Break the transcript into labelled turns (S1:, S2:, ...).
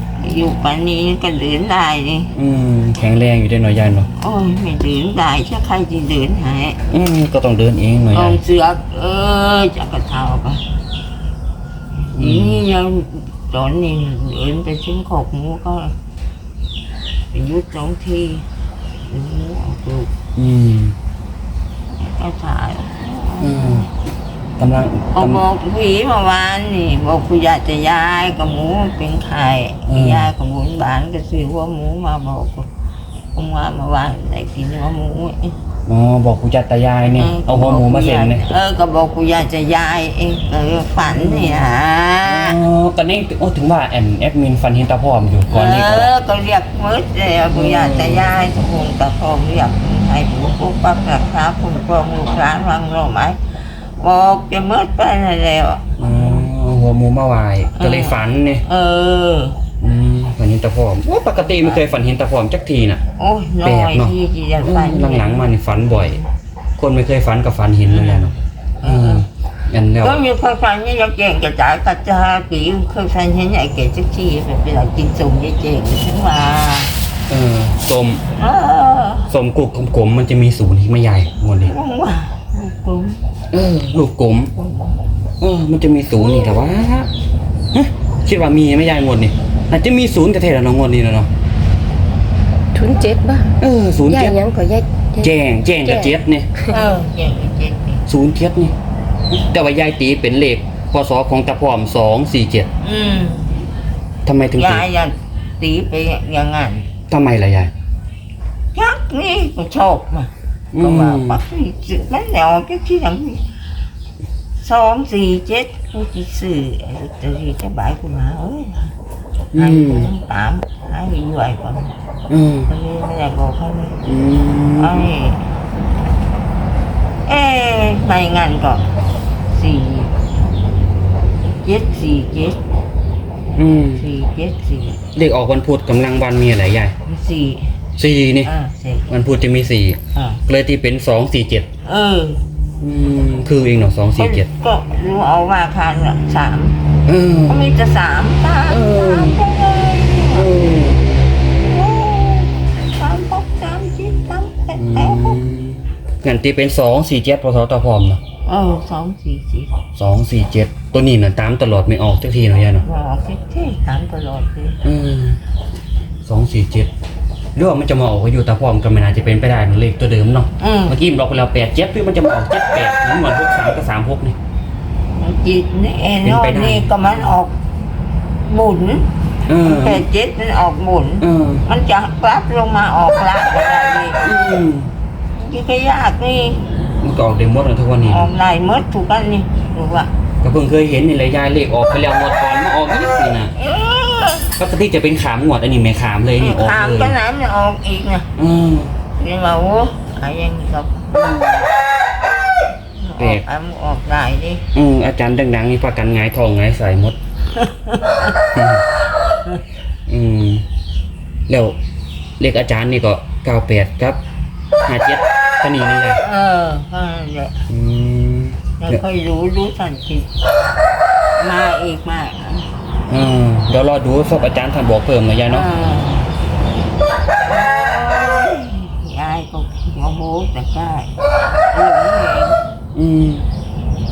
S1: อยู่ป่านนี้ก็เดินได้นี่
S2: อืมแข็งแรงอยู่ได้หน่อยยายเนาะ
S1: โอ้ยไม่เดินได้ถ้าใครจะเดินหาย
S2: อืมก็ต้องเดินเองหน่อย
S1: เอา
S2: ยาย
S1: เสือกเออจะกระเทาไปนี่ยังตอนนี้เดินไปชิ้นขอกหมูก็ไปยุดสองทีหมูออกลูก
S2: อืม
S1: ก็ถ่าย
S2: อืม กำลัง
S1: ก็
S2: กำ
S1: บอกผีเมื่อวานนี่บอกคุณยายจะย้ายกับหมูเป็นไข่
S2: อืม
S1: ยายกับบุญบานก็ซื้อหัวหมูมาบอกผมว่าเมื่อวานได้กินหัวหมู
S2: อ๋อบอกกูจัดตายายเนี่ยเอาหัวหมูมาเซ็นเนี่ย
S1: เออก็บอกคุณยายจะย้ายเองก็ฝันเนี่ย
S2: อ๋อตอนนี้โอ้ถึงว่าแอนแอดมินฟันเห็นตาพร้อมอยู่ก่อนนี้
S1: เอ
S2: ก็
S1: อก็เรียกมืดเลยคุณยายจะย้ายทุกคนแต่พอเรียกให้ผู้ปกปักรักษาคุ้มครองลูกหลานวังโรไหม บอกจะมืดไปแล้ว
S2: อ๋อหัวหมูมาไหวายก็เลยฝันเนี่ย
S1: เออ
S2: อืมฝันเห็นตาพร้อมโอ้ปกติไม่เคยฝันเห็นตาพร้อมจักทีน่ะ
S1: โอ้ยน้
S2: แปล
S1: อกย
S2: เนอะ
S1: ที่จะฝัน
S2: หลังๆมานี่ฝันบ่อย คนไม่เคยฝันกับฝันเห็นเลยอะเนาะเอออันแล้ว
S1: ก็มีคนฝันนี่จะเก่งกระจายกระจายปีเคยฝันเห็นไอ้เก่งสักทีแบบเวลากินสุ่มยี่เก่งถึงว่า
S2: เออสม
S1: เออ
S2: สมกุกกลมๆมันจะมีศูนย์ที่ไม่ใหญ่หมดเลย
S1: ว่าผม
S2: เออ ลูกกลมเออ มันจะมีศูนย์นี่แต่ว่าฮะคิดว่ามีไม่ใหญ่หมดนี่อาจจะมีศูนย์แต่เท่านั้นงวดนี้นะเนาะ
S3: ทุนเจ็ดบ้าง
S2: เออศูนย์
S3: ยาย
S2: เจ็ด
S3: ยังก็ยาย
S2: แจ้งแจ้งกับเจ็ดเนี่ย
S1: เออเก่งเก่ง
S2: ศูนย์เจ็ดนี่แต่ว่ายายตีเป็นเลขพศของตะพร้อมสองสี่เจ็ด
S1: อืม
S2: ทำไมถึงตี
S1: ยายยันตีไปอย่างงั้น
S2: ทำไมล่ะยาย
S1: ยักษ์นี่ก็ชอบมา
S2: อื
S1: ก็ว่ามปักนี่จุดนั้นแล้วก็ที่หลังนี่สองสี่เจ็ดผู้ที่ซื้อไอ้ลอตเตอรี่จะบายคุณมาเอ้ย
S2: อื
S1: ให้
S2: ม
S1: ผมตามให้อยู่ไอ้ก่อน
S2: อืม
S1: คนนี้ไม่ได้บอกเขาเลย
S2: อืม
S1: ไอ้เอ๊ะไม่งั้นก็สี่เจ็ดสี่เจ็ด
S2: อืม
S1: สี่เจ็ดสี่
S2: เลขออกวันพุธกำลังวันมีอะไรยาย
S1: สี่
S2: สี่นี่
S1: อ่าสี่
S2: วันพุธจะมีสี่
S1: อ่า
S2: เลยที่เป็นสองสี่เจ็ด
S1: เออ
S2: อืมคือเองเนาะสองสี่เจ็ด
S1: ก็รู้เอาว่าคานละสาม
S2: เออ
S1: ก็มีแต่สามสาม
S2: เออ
S1: สามไปเลย
S2: เออ
S1: โอ้สามหกสามเจ็ดสามแปด
S2: อื
S1: แปดหก
S2: มงั้นที่เป็นสองสี่เจ็ดพอสต่อพร้อมเนาะ
S1: เออสองสี่สี่
S2: สองสี่เจ็ดตัวนี้น่ะตามตลอดไม่ออกสักทีเนาะยายเนาะ
S1: บอกเท่ๆถามตลอดเลย
S2: อืมสองสี่เจ็ด หรือว่ามันจะมาออกก็อยู่ตาพร้อมก็ไม่น่าจะเป็นไปได้เนอะเลขตัวเดิมเนาะ
S1: อืม
S2: เมื่อกี้บอกไปแล้วแปดเจ็ดหรือมันจะมาออกเจ็ดแปดเหมือนเหมือนพวกสามกับสามพวกนี่
S1: จิตนี่เอ็น
S2: เป็น
S1: โน่
S2: ไปได้
S1: นี่ก็มันออกบุญ
S2: เออ
S1: แต่เจ็ดมันออกบุญ
S2: เออ
S1: มันจะกลับลงมาออกล่างก็ได้นี่
S2: อืม
S1: ที่ก็ยากนี่
S2: มันก็ออกเดมดเลยทุกวันนี้
S1: ออกได้หมดถูกกันนี่ถูกป่ะ
S2: ก็เพิ่งเคยเห็นนี่เลยยายเลขออกไปแล้วงวดก่อนมาออกนี่สินะ
S1: เออ
S2: ปกติจะเป็นขามงวดอันนี้ไม่ขามเลยนี่ออก
S1: ถาม
S2: เลย
S1: กันไหนมันออกอีกนะ
S2: อืม
S1: นี่มาโอ้อะไรยังกับ
S2: แปลก
S1: ออกออกได้ดิ
S2: อืมอาจารย์ดังๆนี่พากันหงายทองหงายใส่หมด อืมแล้วเลขอาจารย์นี่ก็เก้าแปดครับห้าเจ็ดท่านี้นี่แหละ
S1: เออก็นั่นแหละ
S2: อืม
S1: ไม่ค่อยรู้รู้สันติมาอีกมา
S2: อืมเดี๋ยวรอดูศพอาจารย์ท่านบอกเพิ่มหน่อยยายเนาะ
S1: ออยายก็หัวโบกแต่ได้เรื่องนี้เอง
S2: อืม